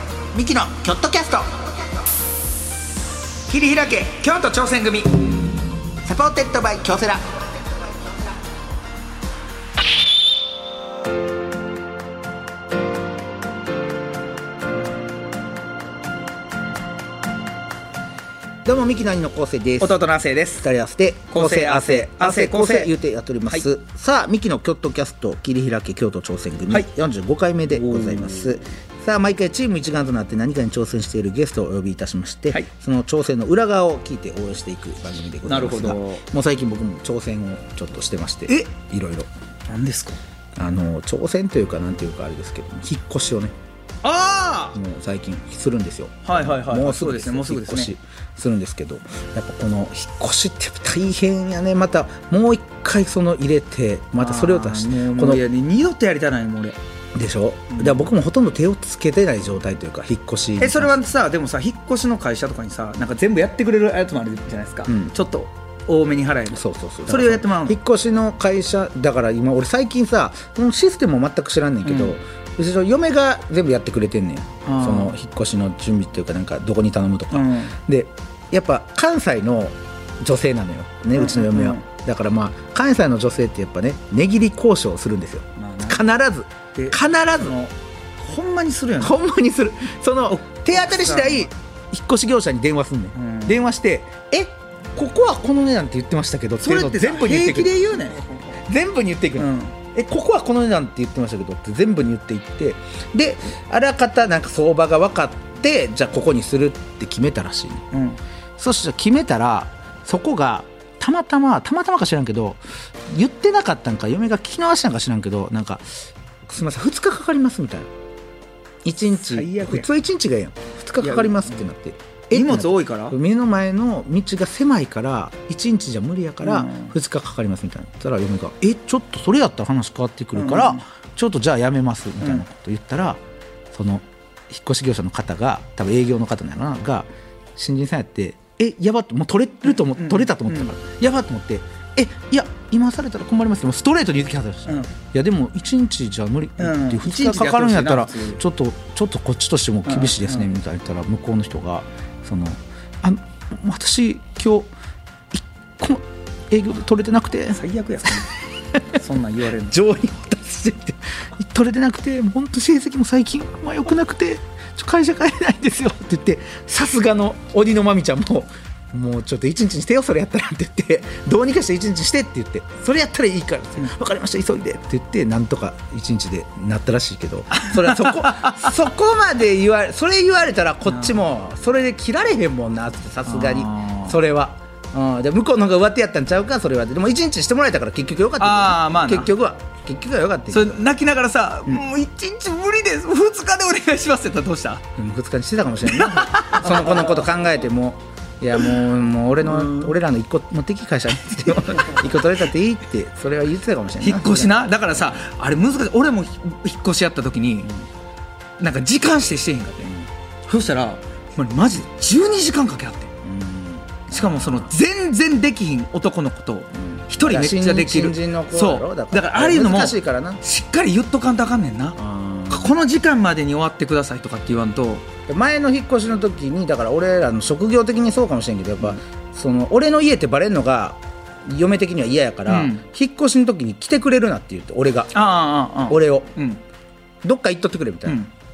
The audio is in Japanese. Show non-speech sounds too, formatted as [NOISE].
ミキのキョットキャスト切り開け京都挑戦組サポーテッドバイ京セラどうもミキの兄の昴生です弟の亜生です二人合わせて構成汗汗汗構構成成言うてやっております、はいさあミキのキョットキャスト切り開け京都挑戦組、はい45回目でございますさあ毎回チーム一丸となって何かに挑戦しているゲストをお呼びいたしまして、はいその挑戦の裏側を聞いて応援していく番組でございますがなるほもう最近僕も挑戦をちょっとしてましていろいろ何ですかあの挑戦というかなんていうかあれですけども引っ越しをねあもう最近するんですよあはいはいはいもうすぐそうですねもうすぐですね引っ越しするんですけどやっぱこの引っ越しってやっぱ大変やねまたもう一回その入れてまたそれを出しあーもうてこもうのいや二度とやりたないもう俺でしょ、だから僕もほとんど手をつけてない状態というか引っ越しにえそれはさでもさ引っ越しの会社とかにさなんか全部やってくれるやつもあるじゃないですか、うんちょっと多めに払えるそうそうそうそれをやってもらうの引っ越しの会社だから今俺最近さこのシステムを全く知らんねんけど、ううんちの嫁が全部やってくれてんねんそーの引っ越しの準備っていうかなんかどこに頼むとか、うんでやっぱ関西の女性なのよねうんうちの嫁は、うんだからまあ関西の女性ってやっぱね値切り交渉をするんですよまあな必ずで必そずのほんまにするよねほんまにするそのお手当たり次第引っ越し業者に電話すんねん、うん電話して「えここはこの値段って言ってましたけど」それっってていうのを全部に言って平く気るで言うねん全部に言っていくの、うんえここはこの値段って言ってましたけどって全部に言っていってであらかたなんか相場が分かってじゃあここにするって決めたらしいねうんそして決めたらそこがたまたまたまたまか知らんけど言ってなかったんか嫁が聞き逃したんか知らんけどなんかすみません2日かかりますみたいな1最日悪や普通は1日がええやん2日かかりますってなってえ荷物って多いからなって目の前の道が狭いから1日じゃ無理やからうん2日かかりますみたいなそしたら嫁が「えちょっとそれやったら話変わってくるから、うんちょっとじゃあやめます」みたいなこと言ったら、その引っ越し業者の方が多分営業の方なのかなが新人さんやって「えやば」ってもう取れると思っうんうん取れたと思ってたから「やば」と思って「えいや今されたら困りますよ」もうストレートに言ってきはったらしい、うんいやでも1日じゃ無理ってうん2日かかるんやったら一日でやってほしいな普通ちょっとちょっとこっちとしても厳しいですねうんみたいな言ったら向こうの人がそのあ私今日一個も営業取れてなくて最悪や [LAUGHS] そんそんなん言われるの上に渡してって取れてなくて本当成績も最近まあ良くなくてちょ会社帰れないんですよって言ってさすがの鬼のまみちゃんも。もうちょっと一日にしてよそれやったらって言ってどうにかして一日にしてって言ってそれやったらいいからって、うん分かりました急いでって言ってなんとか一日でなったらしいけどそれはそこ [LAUGHS] そこまで言われそれ言われたらこっちもそれで切られへんもんなってさすがにあーそれは、うん、で向こうの方が上手やったんちゃうかそれはでも一日にしてもらえたから結局よかったけどなあーまあな結局は結局はよかったけそどれ泣きながらさ「もう一日無理です二日でお願いします」って言ったらどうしたでも2日にしてたかもしれ [LAUGHS] ないなその子のこと考えてもいやもうもう俺の俺らの一個持ってき会社です [LAUGHS] けど一個取れたっていいってそれは言ってたかもしれない引っ越しなだからさあれ難しい俺もひ引っ越しやった時に、なんか時間してしてへんかって、そしたらほんまにマジで12時間かけあってうんしかもその全然できひん男の子と一人めっちゃできる新人の子そやろうだだかかららああいうのも難ししいからなっかり言っとかんとあかんねんなこの時間までに終わってくださいとかって言わんと前の引っ越しの時にだから俺らの職業的にそうかもしれんけどやっぱ、その俺の家ってバレるのが嫁的には嫌やから、うん引っ越しの時に来てくれるなって言って俺がああああああ俺をうんどっか行っとってくれみたういな、ん